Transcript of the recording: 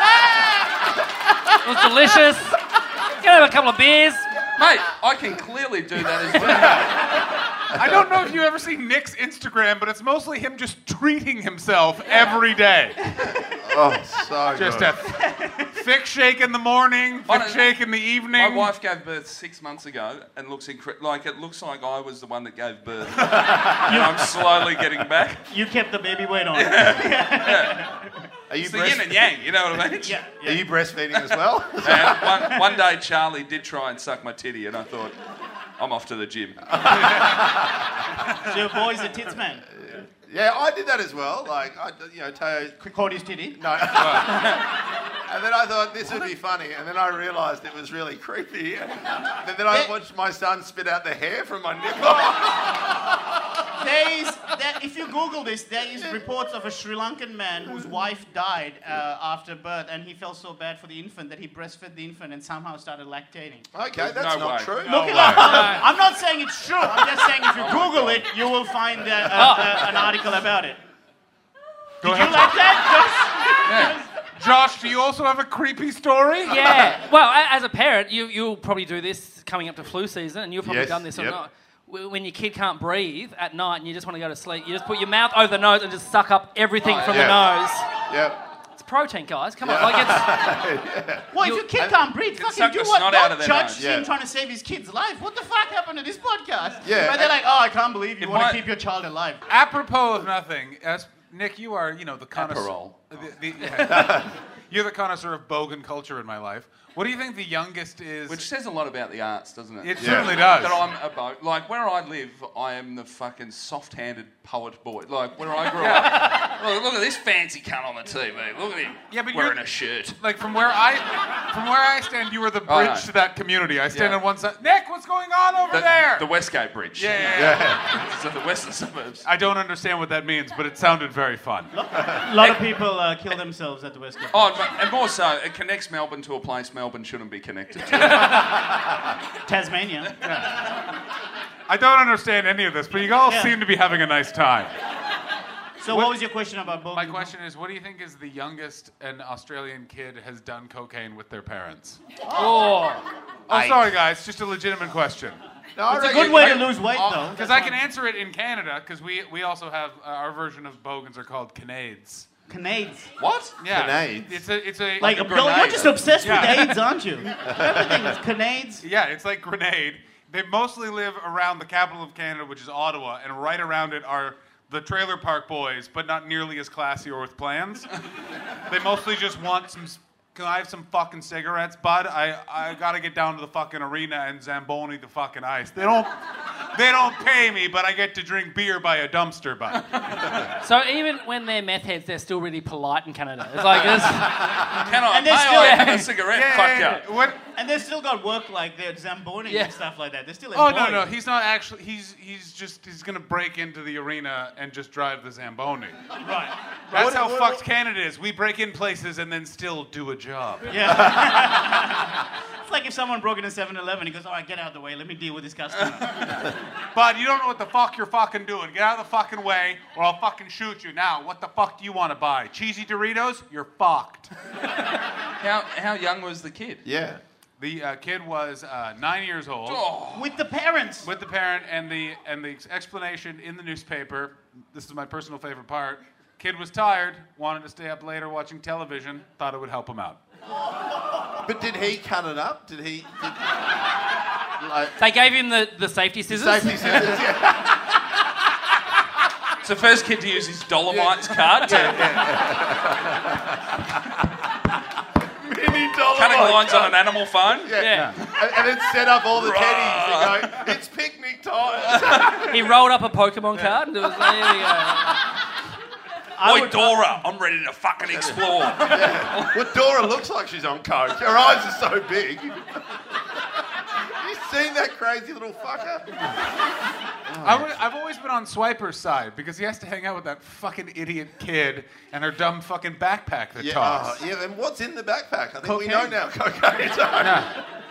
it was delicious. Gonna have a couple of beers. Mate, I can clearly do that as well. I don't know if you ever see Nick's Instagram, but it's mostly him just treating himself every day. Oh, so Just good. a thick shake in the morning, I thick don't- shake in the evening. My wife gave birth six months ago and looks incre- like it looks like I was the one that gave birth. and I'm slowly getting back. You kept the baby weight on. Are you It's the yin breastfeeding? and yang, you know what I mean? Yeah. Are you breastfeeding as well? And one, one day Charlie did try and suck my titty, and I thought, I'm off to the gym. So your boy's a tits man. yeah, I did that as well. Like, I, you know, Teo. Cody's titty. No. and then I thought this would be funny, and then I realised it was really creepy. And then Eh. I watched my son spit out the hair from my nipple. There is that if you Google this, there is reports of a Sri Lankan man whose wife died uh, after birth, and he felt so bad for the infant that he breastfed the infant and somehow started lactating. Okay, that's no not way. true. Look it up. I'm not saying it's true. I'm just saying if you Google it, you will find uh, uh, uh, an article about it. Go You ahead. like that? Josh, do you also have a creepy story? Yeah. Well, a- as a parent, you, you'll probably do this coming up to flu season, and you've probably Yes, done this or yep. not. Wh- When your kid can't breathe at night and you just want to go to sleep, you just put your mouth over the nose and just suck up everything from Oh, Yeah. the nose. Yeah. It's protein, guys. Come on. Like it's. Just, well, if your kid can't breathe, suck fucking do the what? snot out of Don't their judge nose. him Yeah. trying to save his kid's life. What the fuck happened to this podcast? Yeah, But they're I- like, oh, I can't believe you want might- to keep your child alive. Apropos of nothing, as Nick, you are, you know, the connoisseur. Aperol. the- the- yeah. You're the connoisseur of bogan culture in my life. What do you think the youngest is? Which says a lot about the arts, doesn't it? it Yeah. certainly does. That I'm about. Like, where I live, I am the fucking soft handed poet boy. Like, where I grew up. Look, look at this fancy cunt on the TV. Look at him. Yeah, but Wearing you're- a shirt. like from where I, from where I stand, you are the bridge Oh, no. to that community. I stand Yeah. on one side. Nick, what's going on over The, there? the Westgate Bridge. yeah, yeah, yeah. Yeah. So the western suburbs. I don't understand what that means, but it sounded very fun. A lot of people uh, kill themselves at the West Coast. Oh, and- and more so, it connects Melbourne to a place Melbourne shouldn't be connected to. Tasmania. I don't understand any of this, but you all Yeah. seem to be having a nice time. So what, was your question about Bogan? My question is, what do you think is the youngest an Australian kid has done cocaine with their parents? Oh. Oh, sorry, guys, just a legitimate question. No, I It's a reckon- good way to lose weight, though. Because I can answer it in Canada, because we, we also have uh, our version of bogans are called canades. Canades. What? Yeah, Canades? It's a it's a Like, Like a Bill, you're grenade. just obsessed Yeah. with AIDS, aren't you? Everything is canades. yeah, it's like grenade. They mostly live around the capital of Canada, which is Ottawa, and right around it are the trailer park boys, but not nearly as classy or with plans. they mostly just want some. s- Can I have some fucking cigarettes, bud? I I gotta get down to the fucking arena and zamboni the fucking ice. They don't. They don't pay me, but I get to drink beer by a dumpster, bud. So even when they're meth heads, they're still really polite in Canada. It's like this. Can I? And they're may still- I have a cigarette? Fuck yeah. What? And they've still got work like they're zamboning Yeah. and stuff like that. They're still Oh employed. no, no, he's not actually. He's he's just he's gonna break into the arena and just drive the zamboni. Right. That's What- how what- fucked Canada is. We break in places and then still do a job. Yeah. it's like if someone broke into 7 Eleven. He goes, All right, get out of the way. Let me deal with this customer. Bud, you don't know what the fuck you're fucking doing. Get out of the fucking way, or I'll fucking shoot you. Now, what the fuck do you want to buy? Cheesy Doritos? You're fucked. How, how young was the kid? Yeah. The uh, kid was uh, nine years old. Oh, with the parents. with the parent and the and the explanation in the newspaper. This is my personal favorite part. Kid was tired, wanted to stay up later watching television, thought it would help him out. But did he cut it up? Did he? Did, like, They gave him the, the safety scissors. safety scissors. Yeah. it's the first kid to use his Dolomites card to Mini dollar. cutting bill. lines on an animal phone. Oh, Yeah. Yeah. And, and it set up all the teddies. They go, it's picnic time. He rolled up a Pokemon card and it was there you go. I Oi, would- Dora, I'm ready to fucking explore. well, Dora looks like she's on coke. Her eyes are so big. you seen that crazy little fucker? I w- I've always been on Swiper's side because he has to hang out with that fucking idiot kid and her dumb fucking backpack that Yeah. talks. uh, oh, yeah. Then what's in the backpack? I think we Cocaine. know now. Cocaine. So-